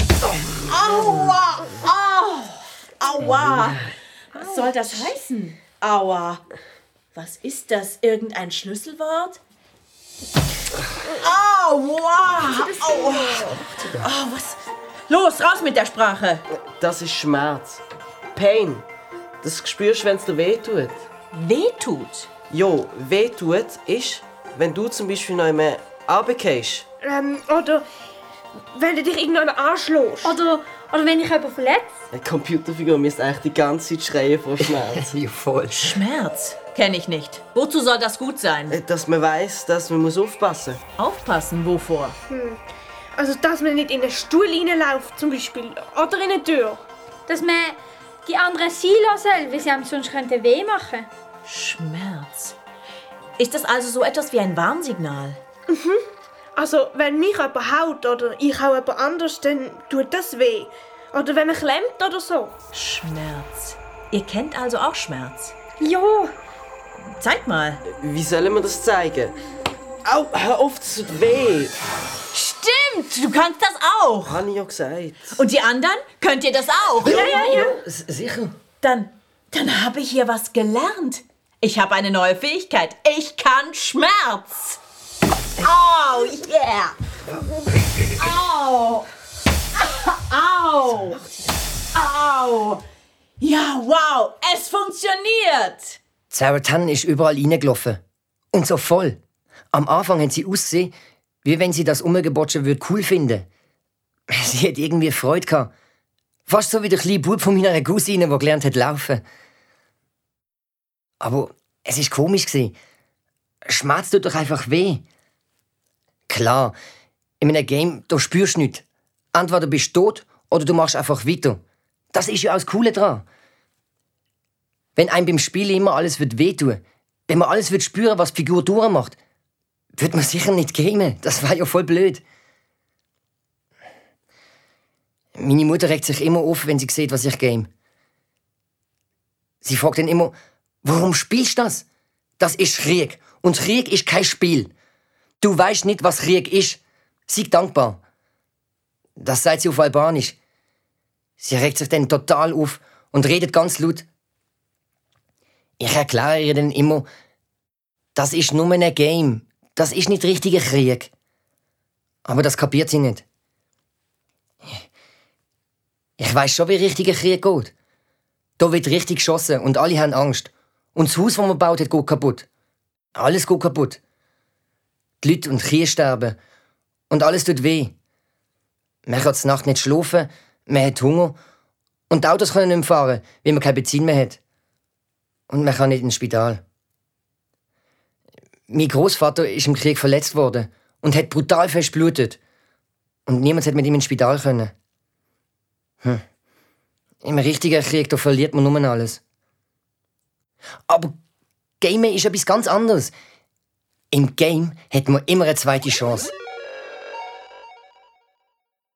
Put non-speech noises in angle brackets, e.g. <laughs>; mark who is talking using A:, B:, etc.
A: Aua! Was soll das heißen? Aua! Was ist das? Irgendein Schlüsselwort? Aua! Aua! Oh, was? Los, raus mit der Sprache!
B: Das ist Schmerz. Pain. Das spürst du, wenn es dir weh tut.
A: Weh tut.
B: Jo, weh tut ist, wenn du zum Beispiel noch einmal runtergehst.
C: Ähm, oder wenn du dich irgendwann anschlägst.
D: Oder, oder wenn ich jemanden verletze.
B: Eine Computerfigur müsste eigentlich die ganze Zeit schreien vor Schmerz. <laughs>
E: Ja, voll.
A: Schmerz? Kenne ich nicht. Wozu soll das gut sein?
B: Äh, dass man weiß, dass man muss aufpassen muss.
A: Aufpassen, wovor?
C: Also, dass man nicht in einen Stuhl reinläuft, zum Beispiel. Oder in eine Tür.
D: Dass man die anderen sein soll, weil sie einem sonst könnte weh machen.
A: Schmerz. Ist das also so etwas wie ein Warnsignal?
C: Also, wenn mich jemand haut oder ich hau jemand anders, dann tut das weh. Oder wenn man klemmt oder so.
A: Schmerz. Ihr kennt also auch Schmerz.
D: Ja,
A: Zeig mal.
B: Wie sollen wir das zeigen? Au, hör auf, das tut weh.
A: Stimmt, du kannst das auch.
B: Habe ich ja gesagt.
A: Und die anderen? Könnt ihr das auch?
E: Ja, ja, ja. Sicher.
A: Dann, dann habe ich hier was gelernt. Ich habe eine neue Fähigkeit. Ich kann Schmerz. Au, yeah. Au. Au. Au. Ja, wow, es funktioniert.
E: Sarah Tan ist überall reingelaufen. Und so voll. Am Anfang hat sie ausgesehen, wie wenn sie das Umgebotsche würde cool finden. Sie hat irgendwie Freude gehabt. Fast so wie der kleine Bub von meiner Cousine, der gelernt hat laufen. Aber es ist komisch gewesen. Schmerz tut doch einfach weh. Klar, in einem Game, da spürst du nichts. Entweder bist du tot oder du machst einfach weiter. Das ist ja auch das Coole dran. Wenn einem beim Spielen immer alles wird wehtun, wenn man alles wird spüren, was die Figur durchmacht, wird man sicher nicht gamen. Das war ja voll blöd. Meine Mutter regt sich immer auf, wenn sie sieht, was ich game. Sie fragt dann immer, warum spielst du das? Das ist Krieg. Und Krieg ist kein Spiel. Du weißt nicht, was Krieg ist. Sei dankbar. Das sagt sie auf Albanisch. Sie regt sich dann total auf und redet ganz laut. Ich erkläre ihr dann immer, das ist nur ein Game. Das ist nicht richtiger Krieg. Aber das kapiert sie nicht. Ich weiß schon, wie richtiger Krieg geht. Da wird richtig geschossen und alle haben Angst. Und das Haus, das man hat, geht kaputt. Alles geht kaputt. Die Leute und Kühe sterben. Und alles tut weh. Man kann die Nacht nicht schlafen, man hat Hunger. Und die Autos können nicht mehr fahren, weil man kein Benzin mehr hat. Und man kann nicht ins Spital. Mein Großvater ist im Krieg verletzt worden und hat brutal fest blutet. Und niemand hat mit ihm ins Spital können. Hm. Im richtigen Krieg, da verliert man nur alles. Aber Gamen ist etwas ganz anderes. Im Game hat man immer eine zweite Chance.